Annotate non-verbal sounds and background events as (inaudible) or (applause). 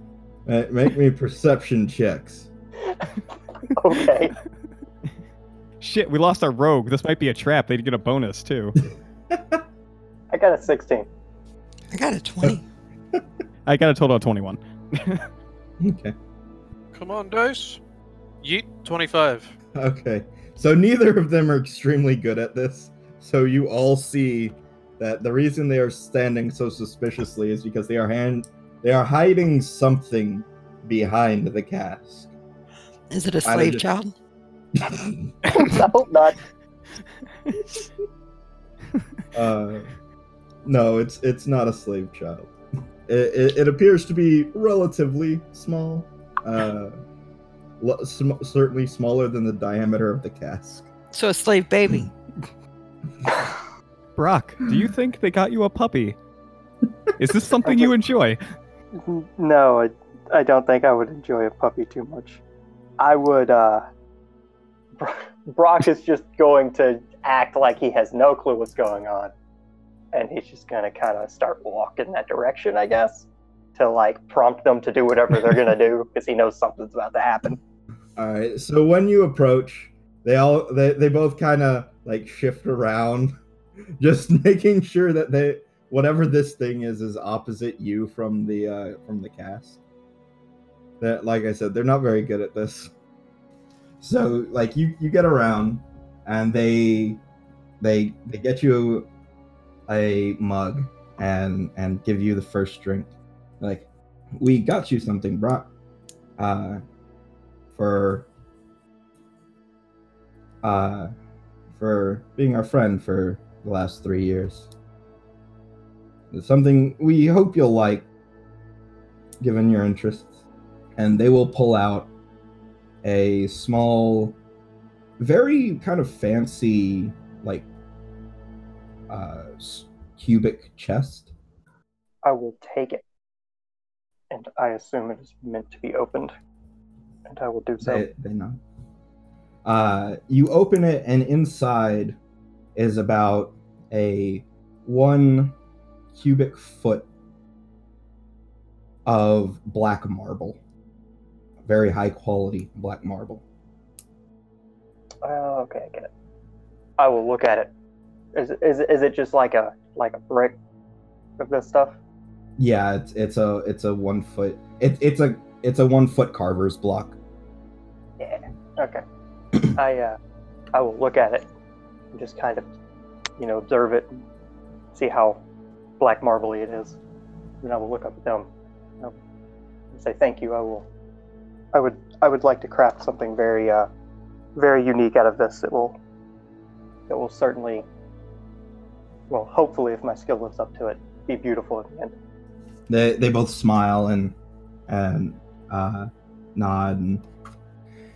Uh, Make me perception checks. Okay. Shit, we lost our rogue. This might be a trap. They'd get a bonus too. I got a 16. I got a 20. I got a total of 21. Okay. Come on, dice. Yeet, 25. Okay. So neither of them are extremely good at this. So you all see that the reason they are standing so suspiciously is because they are hand they are hiding something behind the cask. Is it a slave just- child? (laughs) I hope not. (laughs) Uh, no, it's it's not a slave child. It, it, it appears to be relatively small, uh, lo- sm- certainly smaller than the diameter of the cask. So a slave baby. (laughs) Brock, do you think they got you a puppy? Is this something you enjoy? No, I, I don't think I would enjoy a puppy too much. I would, uh. Brock is just going to act like he has no clue what's going on. And he's just gonna kind of start walking that direction, I guess, to like prompt them to do whatever they're gonna do because he knows something's about to happen. All right. So when you approach, they all they, they both kind of like shift around, (laughs) just making sure that they whatever this thing is is opposite you from the uh from the cast. That like I said, they're not very good at this. So like you you get around and they they they get you a mug and and give you the first drink. Like we got you something, Brock. Uh for uh for being our friend for the last three years. It's something we hope you'll like, given your interests. And they will pull out a small, very kind of fancy, like, uh, cubic chest. I will take it. And I assume it is meant to be opened. And I will do so. They, they know. Uh, you open it, and inside is about a one cubic foot of black marble. Very high quality black marble. Oh, okay, I get it. I will look at it. Is is is it just like a like a brick of this stuff? Yeah, it's it's a it's a one foot. It, it's a it's a one foot carver's block. Yeah. Okay. (clears throat) I uh, I will look at it and just kind of, you know, observe it, and see how black marbly it is. Then I will look up at them and say thank you. I will. I would I would like to craft something very uh, very unique out of this. It will. It will certainly. Well, hopefully, if my skill lives up to it, be beautiful at the end. They they both smile and and uh, nod and